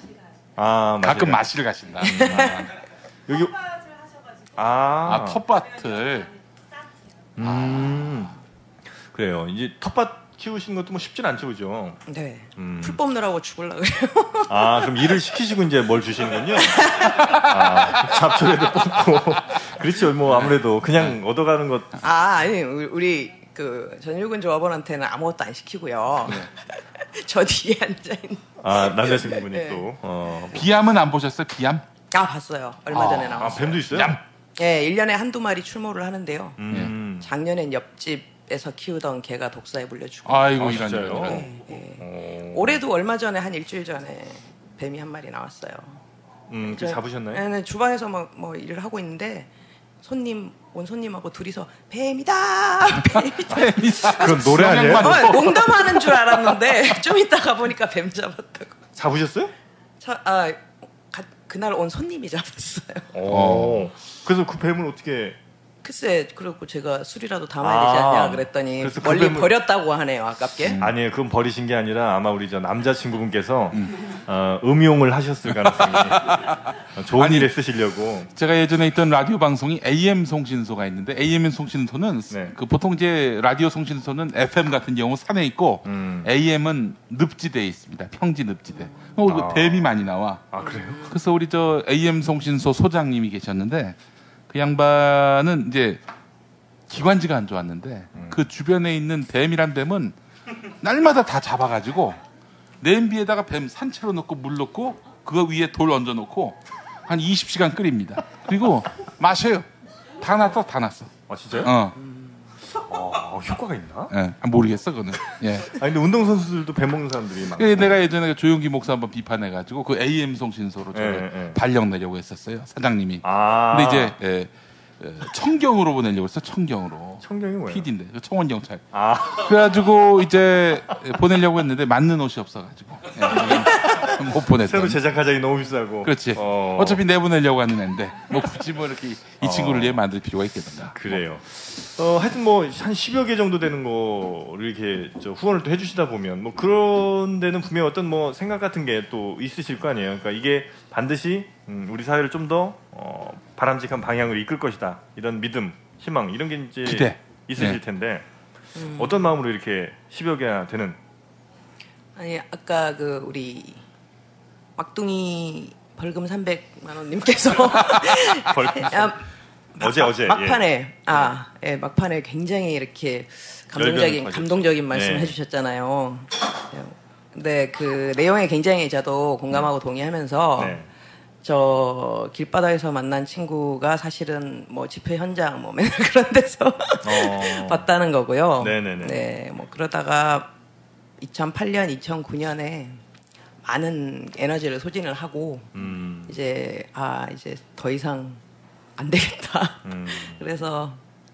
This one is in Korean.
아, 맞아요. 음. 가끔 마실 가신다. 아, 여기 아, 아 텃밭을 음. 그래요. 이제 텃밭 키우시는 것도 뭐 쉽진 않죠, 그죠? 네. 풀 뽑느라고 죽을라 그래요. 아, 그럼 일을 시키시고 이제 뭘 주시는군요. 아, 잡초에도 뽑고. 그렇죠. 뭐 아무래도 그냥 네. 얻어가는 것. 아, 아니 우리- 우리 그 전일군 조합원한테는 아무것도 안 시키고요. 네. 저 뒤에 앉아 있는. 아, 남자친구분이 네. 또. 어. 비암은 안 보셨어요? 비암? 아, 봤어요. 얼마 전에 아, 나왔어요. 뱀도 있어요? 얌. 예, 1년에 한두 마리 출몰을 하는데요. 예. 음. 작년엔 옆집에서 키우던 개가 독사에 물려주고 아이고 아, 이런 진짜요? 이런. 올해도 얼마 전에 한 일주일 전에 뱀이 한 마리 나왔어요. 음, 그 잡으셨나요? 네, 네, 주방에서 막 뭐 일을 하고 있는데 손님 온 손님하고 둘이서 뱀이다. 뱀이다. 아, 그건 노래 아니에요? 성향만- 어, 농담하는 줄 알았는데 좀 이따가 보니까 뱀 잡았다고. 잡으셨어요? 저, 아, 가- 그날 온 손님이 잡았어요. 오. 그래서 그 뱀을 어떻게 글쎄, 그렇고 제가 술이라도 담아야 되지 아, 않냐 그랬더니 그래서 음. 그 멀리 뱀을- 버렸다고 하네요, 아깝게. 음. 아니에요. 그건 버리신 게 아니라 아마 우리 저 남자친구분께서 음. 어, 음용을 하셨을 가능성이 좋은 아니, 일에 쓰시려고. 제가 예전에 있던 라디오 방송이 AM 송신소가 있는데 AM 송신소는 네. 그 보통 이제 라디오 송신소는 FM 같은 경우 산에 있고 음. AM은 늪지대에 있습니다. 평지 늪지대. 어, 그 아. 뱀이 많이 나와. 아 그래요? 그래서 우리 저 AM 송신소 소장님이 계셨는데 그 양반은 이제 기관지가 안 좋았는데 음. 그 주변에 있는 뱀이란 뱀은 날마다 다 잡아가지고 냄비에다가 뱀 산채로 넣고 물 넣고 그거 위에 돌 얹어 놓고 한 20시간 끓입니다. 그리고 마셔요. 다 났어, 다 났어. 아 진짜요? 어, 어, 효과가 있나? 예. 아, 모르겠어, 그거는. 예. 아 근데 운동 선수들도 배 먹는 사람들이 많아. 그 내가 예전에 그 조용기 목사 한번 비판해가지고 그 AM 송신소로 저를 예, 예. 발령 내려고 했었어요. 사장님이. 아. 근데 이제 예, 예, 청경으로 보내려고 했어 청경으로 청경이 뭐예요? PD인데 그 청원 경찰 아 그래가지고 이제 보내려고 했는데 맞는 옷이 없어가지고 예, 못 보냈어 새로 제작하자니 너무 비싸고. 그렇지 어, 어... 차피 내보내려고 하는 애인데 뭐 굳이 뭐 이렇게 이 친구를 위해 만들 필요가 있겠는가 그래요. 어 하여튼 뭐 한 10여 개 정도 되는 거를 이렇게 저 후원을 또 해주시다 보면 뭐 그런 데는 분명히 어떤 뭐 생각 같은 게 또 있으실 거 아니에요. 그러니까 이게 반드시 음, 우리 사회를 좀 더 어, 바람직한 방향으로 이끌 것이다. 이런 믿음, 희망 이런 게 이제 기대. 있으실 네. 텐데 어떤 마음으로 이렇게 10여 개나 되는 아니 아까 그 우리 막둥이 벌금 300만 원님께서 벌 아, 야, 어제 예. 어제 막판에 아 예, 막판에 굉장히 이렇게 열변을 감동적인 가졌죠. 감동적인 말씀을 네. 해주셨잖아요. 근데 그 내용에 굉장히 저도 공감하고 동의하면서 예. 네. 저 길바닥에서 만난 친구가 사실은 뭐 집회 현장 뭐 맨날 그런 데서 어. 봤다는 거고요. 네네네. 네, 뭐 그러다가 2008년, 2009년에 많은 에너지를 소진을 하고 음. 이제 아 이제 더 이상 안 되겠다. 음. 그래서